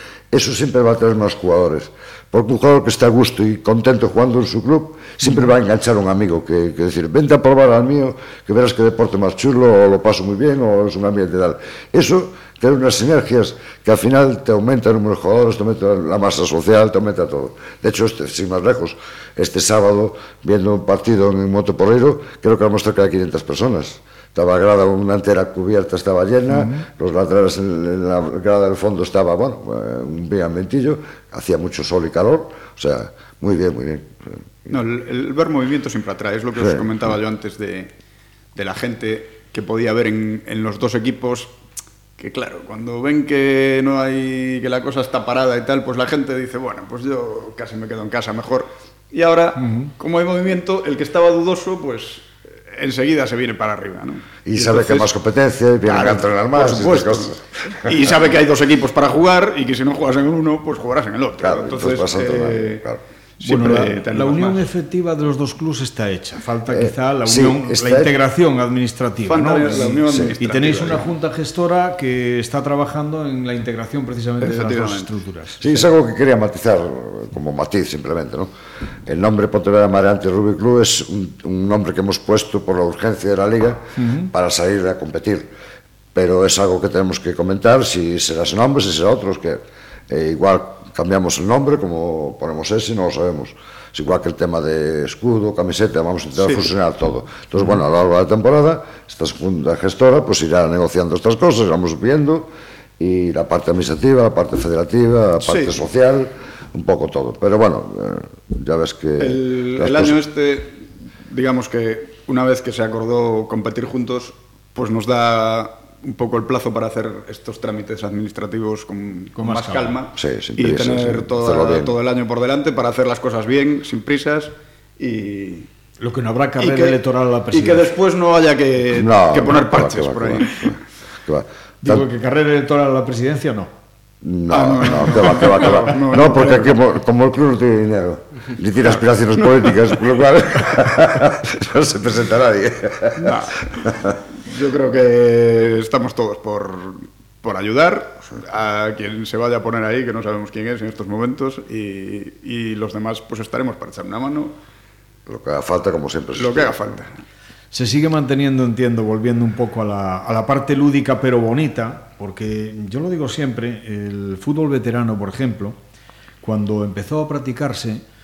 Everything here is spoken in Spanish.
Eso sempre va a traer máis jugadores. Porque un jugador que está a gusto e contento jugando en su club, sempre va a enganchar a un amigo que, que decir, vente a probar al mío, que verás que deporte máis chulo, o lo paso moi bien, o es un ambiente tal. Eso crea unas sinergias que al final te aumenta el número de jugadores, te aumenta la masa social, te aumenta todo. De hecho, este, sin más lejos, este sábado, viendo un partido en Moto Porreiro, creo que vamos cerca de 500 personas. Estaba grada, una entera cubierta estaba llena, los laterales en, en la grada del fondo estaba, bueno, eh, un bien ambientillo, hacía mucho sol y calor, o sea, muy bien, muy bien. No, el, el ver movimiento siempre atrae. Es lo que os Sí. comentaba yo antes de, de la gente que podía ver en, en los dos equipos. Que claro, cuando ven que no hay, que la cosa está parada y tal, pues la gente dice, bueno, pues yo casi me quedo en casa mejor. Y ahora, como hay movimiento, el que estaba dudoso, pues enseguida se viene para arriba, ¿no? Y, sabe que hay más competencia, y vienen Claro, a entrenar más. por y supuesto. sabe que hay dos equipos para jugar y que si no juegas en uno, pues jugarás en el otro. Claro, entonces, entonces vas a entrenar, eh, claro. Bueno, la, la unión más. efectiva de los dos clubes está hecha. Falta eh, quizá la unión, sí, la integración administrativa, ¿no? la, la unión sí, administrativa. Y tenéis una junta gestora que está trabajando en la integración precisamente de las dos estructuras. Sí, es algo que quería matizar como matiz simplemente, ¿no? El nombre Pontevedra Mareante Rugby Club es un, un, nombre que hemos puesto por la urgencia de la liga uh -huh. para salir a competir. Pero es algo que tenemos que comentar si será ese nombre, si será otro, que eh, igual cambiamos el nombre, como ponemos ese, no lo sabemos. Es igual que el tema de escudo, camiseta, vamos a intentar Sí. fusionar todo. Entonces, bueno, a lo largo de la temporada, esta junta gestora pues irá negociando estas cosas, vamos viendo, y la parte administrativa, la parte federativa, la parte Sí. social, un poco todo. Pero bueno, eh, ya ves que... El, el año cosas- este, digamos que una vez que se acordó competir juntos, pues nos da un poco el plazo para hacer estos trámites administrativos con, con más más, calma, Sí, sin y prisas, tener sí, bien. todo el año por delante para hacer las cosas bien, sin prisas y, Lo que no habrá carrera que, electoral a la y que presidencia. después no haya que, No, que no, poner que va, parches que va, por que ahí. va, que va. Digo Tan- que carrera electoral a la presidencia no. No, Ah, no, no, que va, que va, que va. No, No, no, porque no, aquí, como, como el club no tiene dinero, ni tiene aspiraciones políticas, por lo cual no se presenta nadie. No. Yo creo que estamos todos por, por ayudar a quien se vaya a poner ahí, que no sabemos quién es en estos momentos, y, y los demás pues estaremos para echar una mano Lo que haga falta, como siempre. lo que haga falta. Se sigue manteniendo, entiendo, volviendo un poco a la, a la parte lúdica pero bonita, porque yo lo digo siempre, el fútbol veterano, por ejemplo, cuando empezó a practicarse,